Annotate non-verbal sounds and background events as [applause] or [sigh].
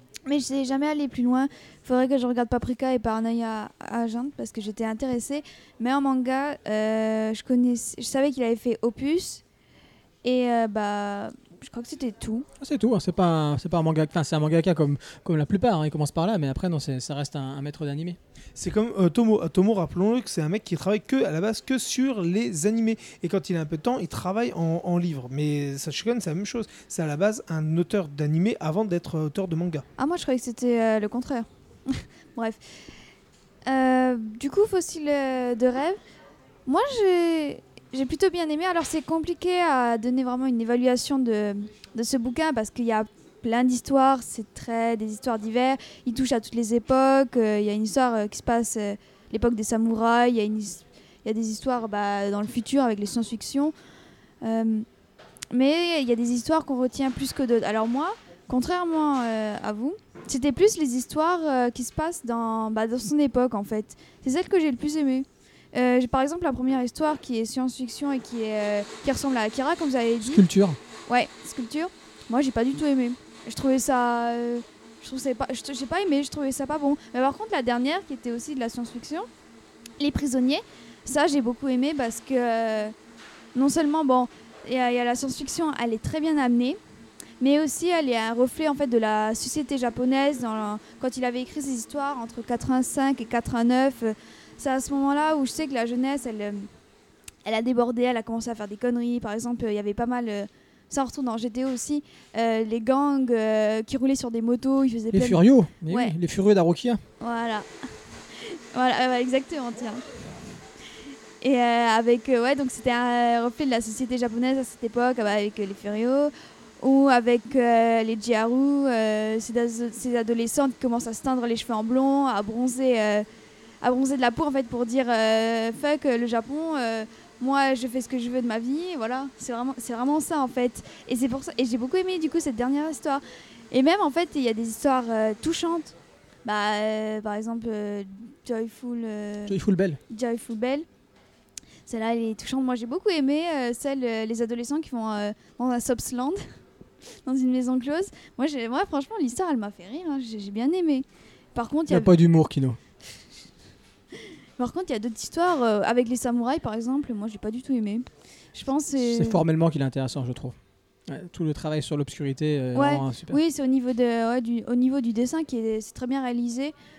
Mais je n'ai jamais allé plus loin. Faudrait que je regarde Paprika et Paranoia Agent parce que j'étais intéressée. Mais en manga, euh, je savais qu'il avait fait Opus. Et euh, bah, je crois que c'était tout. Ah, C'est tout, hein, c'est pas, un- c'est pas un manga, enfin c'est un mangaka comme, comme la plupart, hein, il commence par là, mais après non, ça reste un, un maître d'animé. C'est comme euh, Tomo. Euh, Tomo, rappelons-le que c'est un mec qui travaille que à la base que sur les animés. Et quand il a un peu de temps, il travaille en, en livre. Mais Sachikon, c'est la même chose. C'est à la base un auteur d'animé avant d'être auteur de manga. Ah, moi je croyais que c'était euh, le contraire. [laughs] Bref. Euh, du coup, Fossile euh, de rêve, moi j'ai. J'ai plutôt bien aimé. Alors c'est compliqué à donner vraiment une évaluation de, de ce bouquin parce qu'il y a plein d'histoires, c'est très des histoires diverses. Il touche à toutes les époques. euh, Il y a une histoire euh, qui se passe euh, l'époque des samouraïs. Il y y a des histoires bah, dans le futur avec les science-fiction. Euh, mais il y a des histoires qu'on retient plus que d'autres. Alors moi, contrairement à vous, c'était plus les histoires qui se passent dans, bah, dans son époque en fait. C'est celle que j'ai le plus aimée. Euh, j'ai par exemple la première histoire qui est science-fiction et qui, est, euh, qui ressemble à Akira, comme vous avez dit. Sculpture, Ouais, sculpture. Moi, j'ai pas du tout aimé. Je trouvais ça. euh, je trouvais pas. J'ai pas aimé, je trouvais ça pas bon. Mais par contre, la dernière, qui était aussi de la science-fiction, Les prisonniers, ça, j'ai beaucoup aimé parce que. non seulement, bon, il y, a il y a la science-fiction, elle est très bien amenée. Mais aussi, elle est un reflet en fait de la société japonaise. Dans, quand il avait écrit ses histoires entre 85 et 89, euh, c'est à ce moment-là où je sais que la jeunesse, elle, euh, elle a débordé, elle a commencé à faire des conneries. Par exemple, il y avait pas mal, euh, ça on retrouve dans GTO aussi, euh, les gangs euh, qui roulaient sur des motos, ils faisaient les plein de- furieux, Ouais. oui, les furieux d'Arokia. Voilà. [laughs] voilà, ouais, exactement, tiens. Et euh, avec, euh, ouais, donc c'était un reflet de la société japonaise à cette époque, euh, avec euh, les furieux, ou avec euh, les jiaru, euh, ces, adolescentes qui commencent à se teindre les cheveux en blond, à bronzer, euh, à bronzer de la peau en fait pour dire euh, fuck euh, le Japon, euh, moi je fais ce que je veux de ma vie, voilà, c'est vraiment, c'est vraiment ça en fait. Et c'est pour ça, et j'ai beaucoup aimé du coup cette dernière histoire. Et même en fait, il y a des histoires euh, touchantes. Bah, euh, par exemple, euh, Joyful, Joyful Bell. Joyful Bell. Celle-là, elle est touchante. Moi, j'ai beaucoup aimé celle, les adolescents qui vont dans un Sobsland, [laughs] dans une maison close. Moi, j'ai- moi franchement, l'histoire, elle m'a fait rire. hein. J'ai bien aimé. Par contre, Il y n'y a a, pas d'humour, Kino. Par contre, il y a d'autres histoires euh, avec les samouraïs, par exemple. Moi, j'ai pas du tout aimé. Je pense c'est. Formellement qu'il est intéressant, je trouve. Ouais, tout le travail sur l'obscurité, euh, Ouais, vraiment super. Oui, c'est au niveau de, ouais, du, au niveau du dessin qui est, c'est très bien réalisé.